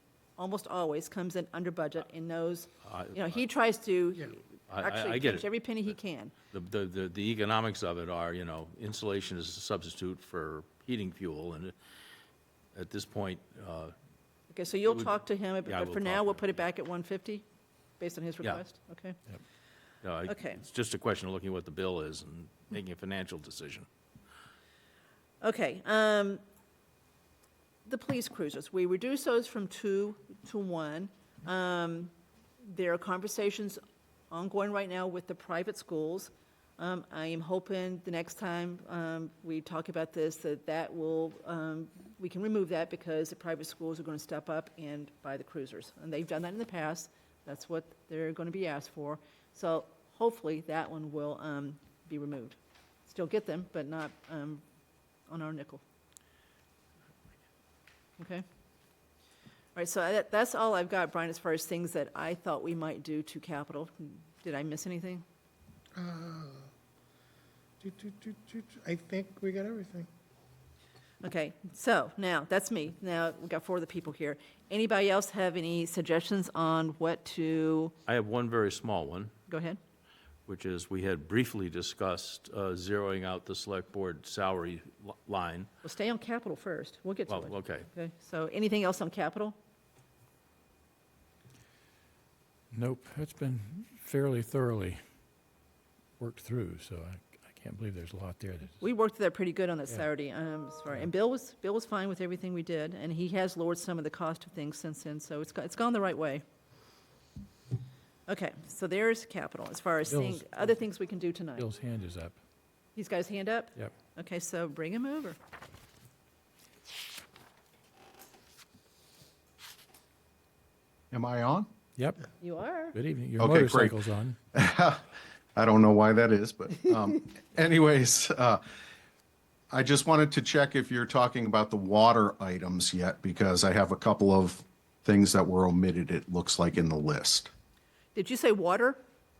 almost always comes in under budget and knows, I- you know, he tries Yeah. to I- I- I actually get pinch it. every penny he can. The, the- the, the economics of it are, you know, insulation is a substitute for heating fuel, and at this point, uh, Okay, so you'll would- talk to him, yeah, I but will for talk now, to we'll him. put it back at 150, based on his Yeah. request? Okay? you know, I- Okay. it's just a question of looking at what the bill is and making a financial decision. Okay, um, the police cruisers, we reduce those from two to one. Um, there are conversations ongoing right now with the private schools. Um, I am hoping the next time, um, we talk about this, that that will, um, we can remove that because the private schools are gonna step up and buy the cruisers. And they've done that in the past, that's what they're gonna be asked for. So hopefully that one will, um, be removed. Still get them, but not, um, on our nickel. Okay? All right, so that, that's all I've got, Brian, as far as things that I thought we might do to capital. Did I miss anything? Uh, do, do, do, do, do. I think we got everything. Okay, so now, that's me. Now, we've got four of the people here. Anybody else have any suggestions on what to, I have one very small one. go ahead? which is, we had briefly discussed uh, zeroing out the select board salary li- line. Well, stay on capital first. We'll get to Well, it. okay, Okay, so anything else on capital? Nope, it's been fairly thoroughly worked through, so I, I can't believe there's a lot there that's. We worked that pretty good on that Yeah. Saturday, um, as far- and Bill was, Bill was fine with everything we did, and he has lowered some of the cost of things since then, so it's, go- it's gone the right way. Okay, so there's capital, as far as seeing Bill's- other things we can do tonight. Bill's hand is up. He's got his hand up? Yep. Okay, so bring him over. Am I on? Yep, You are. good evening. Your Okay, great. motorcycle's on. I don't know why that is, but um, anyways, uh, I just wanted to check if you're talking about the water items yet, because I have a couple of things that were omitted, it looks like, in the list. Did you say water?